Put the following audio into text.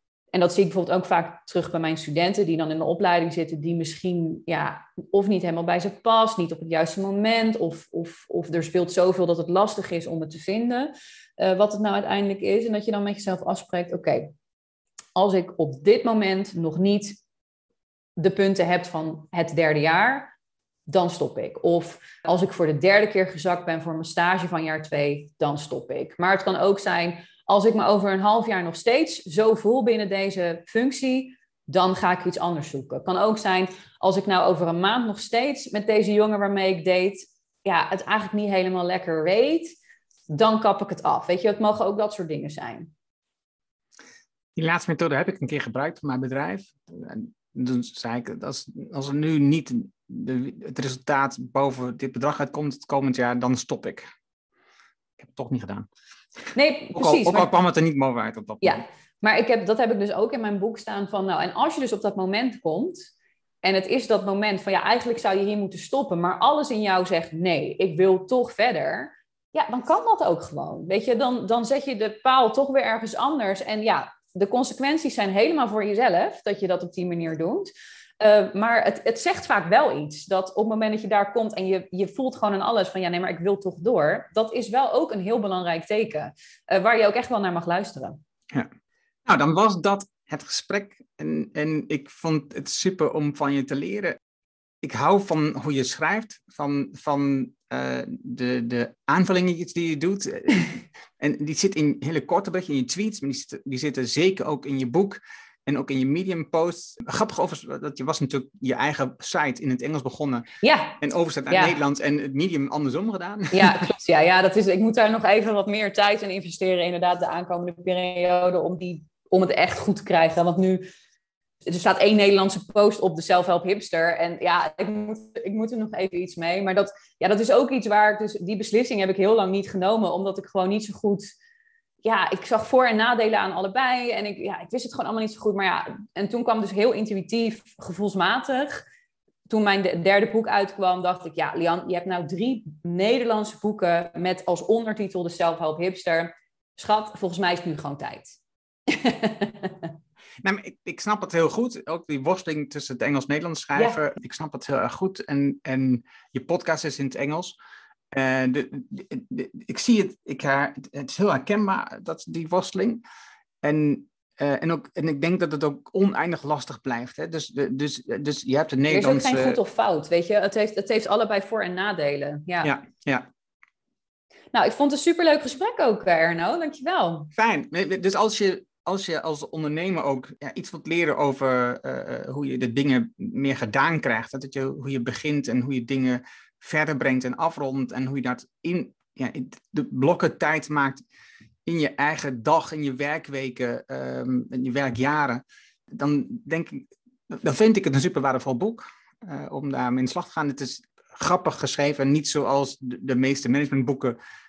En dat zie ik bijvoorbeeld ook vaak terug bij mijn studenten die dan in de opleiding zitten, die misschien ja, of niet helemaal bij ze past, niet op het juiste moment, of, of, of er speelt zoveel dat het lastig is om het te vinden, uh, wat het nou uiteindelijk is. En dat je dan met jezelf afspreekt, oké, als ik op dit moment nog niet de punten hebt van het derde jaar, dan stop ik. Of als ik voor de derde keer gezakt ben voor mijn stage van jaar twee, dan stop ik. Maar het kan ook zijn, als ik me over een half jaar nog steeds zo voel binnen deze functie, dan ga ik iets anders zoeken. Kan ook zijn, als ik nou over een maand nog steeds met deze jongen waarmee ik date, ja, het eigenlijk niet helemaal lekker weet, dan kap ik het af. Weet je, het mogen ook dat soort dingen zijn. Die laatste methode heb ik een keer gebruikt voor mijn bedrijf. En toen zei ik, als, als er nu niet het resultaat boven dit bedrag uitkomt het komend jaar, dan stop ik. Ik heb het toch niet gedaan. Nee, precies. Ook al, ook kwam het er niet mooi uit op dat ja, Maar ik heb, dat heb ik dus ook in mijn boek staan van, nou, en als je dus op dat moment komt, en het is dat moment van, ja, eigenlijk zou je hier moeten stoppen, maar alles in jou zegt, nee, ik wil toch verder. Ja, dan kan dat ook gewoon. Weet je, dan, dan zet je de paal toch weer ergens anders. En ja, de consequenties zijn helemaal voor jezelf dat je dat op die manier doet. Uh, maar het, het zegt vaak wel iets. Dat op het moment dat je daar komt en je, je voelt gewoon aan alles van ja, nee, maar ik wil toch door. Dat is wel ook een heel belangrijk teken. Uh, waar je ook echt wel naar mag luisteren. Ja. Nou, dan was dat het gesprek. En, en ik vond het super om van je te leren. Ik hou van hoe je schrijft, van, van uh, de, de aanvullingen die je doet. en die zit in hele korte berichten, in je tweets, maar die, die zitten zeker ook in je boek. En ook in je Medium post. Grappig over dat je was natuurlijk je eigen site in het Engels begonnen. Ja. En overzet naar het Nederlands en het Medium andersom gedaan. Ja, klopt. Ja, ja dat is, ik moet daar nog even wat meer tijd in investeren. Inderdaad, de aankomende periode. Om, die, om het echt goed te krijgen. Want nu. Er staat één Nederlandse post op de Self-Help Hipster. En ja, ik moet, ik moet er nog even iets mee. Maar dat, ja, dat is ook iets waar ik dus. Die beslissing heb ik heel lang niet genomen. Omdat ik gewoon niet zo goed ja, ik zag voor- en nadelen aan allebei. En ik, ja, ik wist het gewoon allemaal niet zo goed. Maar ja, en toen kwam dus heel intuïtief, gevoelsmatig. Toen mijn derde boek uitkwam, dacht ik, ja, Lian, je hebt nou drie Nederlandse boeken met als ondertitel de Self-Help Hipster. Schat, volgens mij is het nu gewoon tijd. Nou, ik, ik, snap het heel goed. Ook die worsteling tussen het Engels-Nederlands schrijven. Ik snap het heel erg goed. En, en je podcast is in het Engels. De, de, ik zie het, ik, het is heel herkenbaar, dat, die worsteling. En, uh, en, ook, en ik denk dat het ook oneindig lastig blijft. Hè? Dus, dus, dus je hebt een Nederlandse... Er is ook geen goed of fout, weet je. Het heeft, het heeft allebei voor- en nadelen. Ja. ja, ja. Nou, ik vond het een superleuk gesprek ook, eh, Erno. Dankjewel. Fijn. Dus als je als je als ondernemer ook ja, iets wilt leren over uh, hoe je de dingen meer gedaan krijgt, dat je, hoe je begint en hoe je dingen verder brengt en afrondt en hoe je dat in, ja, de blokken tijd maakt in je eigen dag, in je werkweken, um, in je werkjaren, dan denk ik, dan vind ik het een super waardevol boek uh, om daar mee in slag te gaan. Het is grappig geschreven, niet zoals de, de meeste managementboeken.